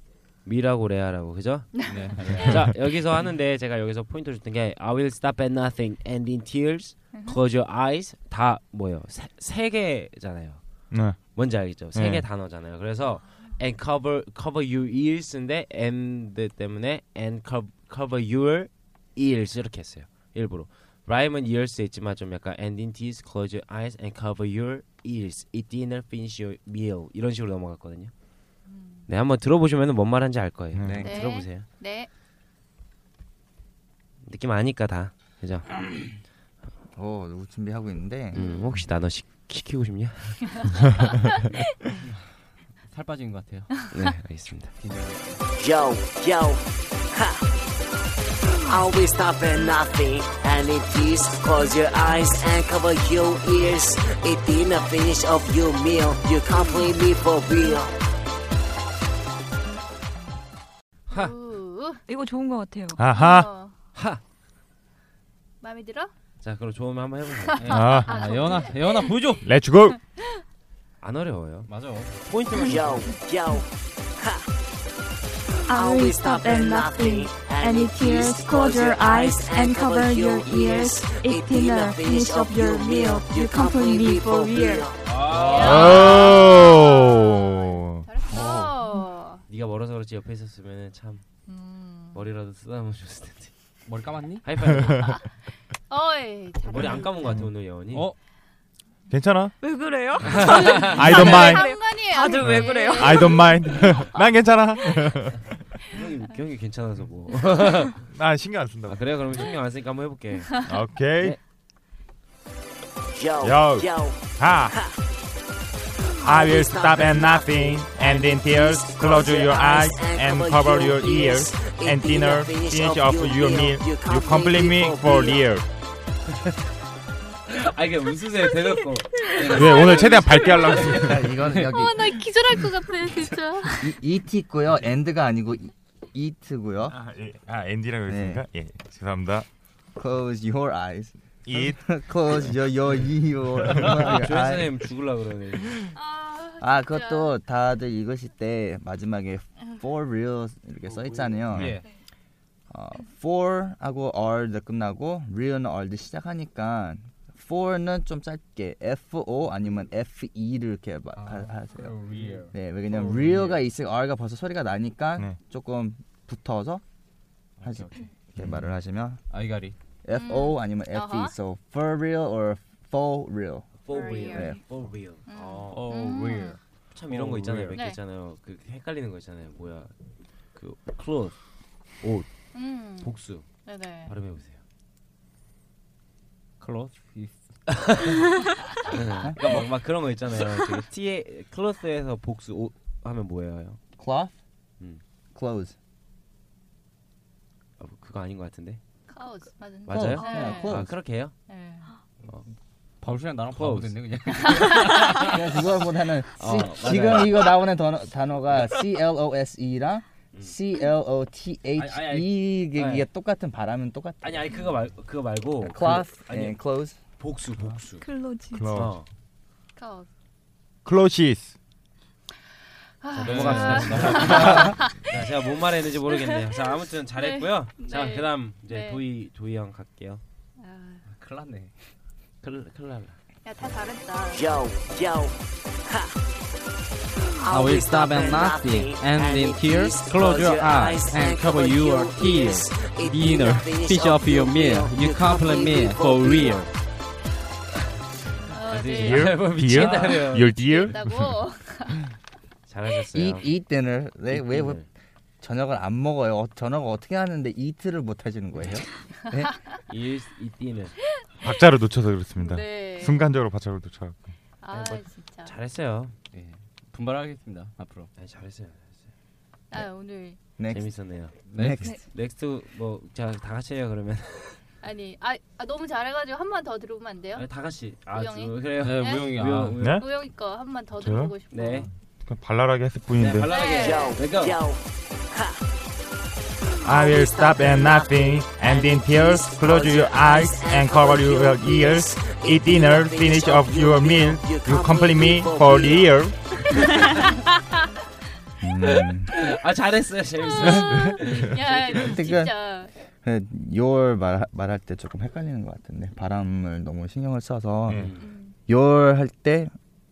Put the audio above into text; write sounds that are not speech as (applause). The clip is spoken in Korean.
미라고 레아라고 그죠? 네. 자 여기서 하는데 제가 여기서 포인트 를 줬던 게 I will stop at nothing and in tears close your eyes 다 뭐예요 세, 세 개잖아요 네. 뭔지 알겠죠 세 네. 개 단어잖아요 그래서 and cover cover your ears인데 and 때문에 and co- cover your ears 이렇게 했어요 일부러 라임은 ears 있지만 좀 약간 and in tears close your eyes and cover your ears eat dinner finish your meal 이런 식으로 넘어갔거든요 네, 한번 들어보시면 뭔 말하는지 알 거예요. 음. 네, 네. 들어보세요. 네. 느낌 아니까 다. 그죠? 어, 누구 준비하고 있는데 음, 혹시 나너 시, 키키고 싶냐? 살 빠진 것 (laughs) 같아요. 네, (laughs) 알겠습니다. Yo, yo, ha. Always stop at nothing, and it is close your eyes and cover your ears. It didn't finish of your meal. You can't play me for real. 하. 우. 이거 좋은 것 같아요. 아하. 어. 하. 마음에 들어? 자, 그럼 좋으면 한번 해보세요. 네. 아, 아, 예원아, 예원아 보여줘. 렛츠고. 안 어려워요. 맞아. 포인트만 Yo, yo, I will always stop at nothing, and it is close your eyes and cover your ears. It didn't finish of your meal. You can't play me for real. 오. 잘했어. 네가 멀어서 그렇지 옆에 있었으면 참 음. 머리라도 쓰다듬어 줬을 텐데. 머리 감았니? (laughs) 하이파이브. 어이. 네, 잘했어. 머리 안 감은 것 같아 오늘 예원이. 어? 괜찮아? 왜 그래요? I don't mind. 상관이 다들 왜 네. 그래요? I don't mind. (laughs) 난 괜찮아. 형이 형이 괜찮아서 (laughs) 뭐. 난 신경 안 아 쓴다고. 그래 그럼 신경 안 쓰니까 한번 (laughs) 해볼게. 오케이. Yo, Yo. yo, 하. 아. I will stop at nothing, and in tears, close your eyes and cover your ears. And dinner, finish off your meal. You complete me for real. 아 이게 웃으세요 (laughs) 대놓고. 네, 오늘 최대한 밝게 하려고 했어요. 자, 그러니까 (laughs) 이거는 (laughs) 여기 어, 나 기절할 것 같아 진짜. 이, it 있고요. end가 아니고 이, it고요. 아, 예. 아, 앤디라고 했습니까? 예. 죄송합니다. Close your eyes. (laughs) It Close your your your. 조현 eyes. 선생님 죽을라 그러네. 아, 아, 그것도 다들 읽으실 때 마지막에 for real 이렇게 써 있잖아요. 네. 예. 어, for 하고 r 도 끝나고 real은 r 도 시작하니까 for는 좀 짧게 f o 아니면 f e를 이렇게 마- 하, 하세요. real. 네, 왜냐면 for real가 있을 r가 벌써 소리가 나니까 네. 조금 붙어서 하시 이렇게 말을 하시면 아이가리. f o 아니면 f e. 음. 어허. So for real or for real. For real. real. 네. For real. 어, 어, 음. real. 참 이런 거 For 있잖아요. real. 몇 개 네. 있잖아요. 그 헷갈리는 거 있잖아요. 뭐야? 그 clothes 옷 음. 복수 네네. 발음해 보세요. (laughs) close is 네. 그러니까 막, 막 그런 거 (laughs) 있잖아요. 되게 T에 clothes에서 복수 옷 하면 뭐예요? cloth 음. clothes. 아, 그거 아닌 것 같은데. 카우스 맞은. 맞아요? 네, 네. close. 아 그렇게 해요? 네. 바울씨랑 나랑 Close. 바보 됐네 (laughs) 그냥. 그냥 그거보다는 어, C- 지금 이거 나오는 단어, 단어가 네. C L O S E랑 C L O T H 음. 아니, 네. 아니, E 이게, 아니. 이게 똑같은 바람은 똑같아. 아니 아니 그거 말 그거 말고 네, 그- cloth 네, 아니 and clothes. 복수 복수. 클로지. close. 어. 카우스. Closes. 아, 자, 네. 넘어갑시다. (laughs) 자, 제가 뭔 말했는지 모르겠네요. 자, 아무튼 잘했고요. 네. 자, 네. 그다음 이제 네. 도희 도희 형 갈게요. 아, 큰일 났네. 클 클랄라. 야다 잘했다. yo, yo, ha. Always stop at nothing, and in tears, close your eyes and cover your ears. Dinner, fish off your meal. You compliment me for real. 어, 네. Dear, 아, (laughs) 미치겠네요. dear, your dear. 다고. 잘하셨어요. Eat eat dinner. 네, 왜, 왜 네. 저녁을 안 먹어요? 어, 저녁을 어떻게 하는데 eat를 못 (laughs) 하시는 거예요? 일 이띠는 박자를 놓쳐서 그렇습니다. 네. 순간적으로 박자를 놓쳐. 아 네, 진짜. 잘했어요. 예. 분발하겠습니다 앞으로. 네, 잘했어요. 네. 아 오늘 Next. 재밌었네요. Next. 넥스트 뭐자다 같이 해요 그러면. 아니 아, 아 너무 잘해가지고 한 번 더 들어보면 안 돼요? 아니, 다 같이. 아, 우영이? 저- 그래요. 네, 무용이 우영, 아. 우영. 네? 우영이 거 한 번 더 저요? 들어보고 싶어. 네. 그냥 발랄하게 했을 네, 뿐인데. 발랄하게. Yo, 그러니까 네. I will stop at nothing, and in tears, close your eyes and cover your ears. Eat dinner, finish off your meal. You compliment me for real. 음, 아 잘했어요. 재밌어요. 네. 야 이거 그러니까- 진짜. 네, your 말, 말할 때 조금 헷갈리는 것 같은데 바람을 너무 신경을 써서 음. your 할 때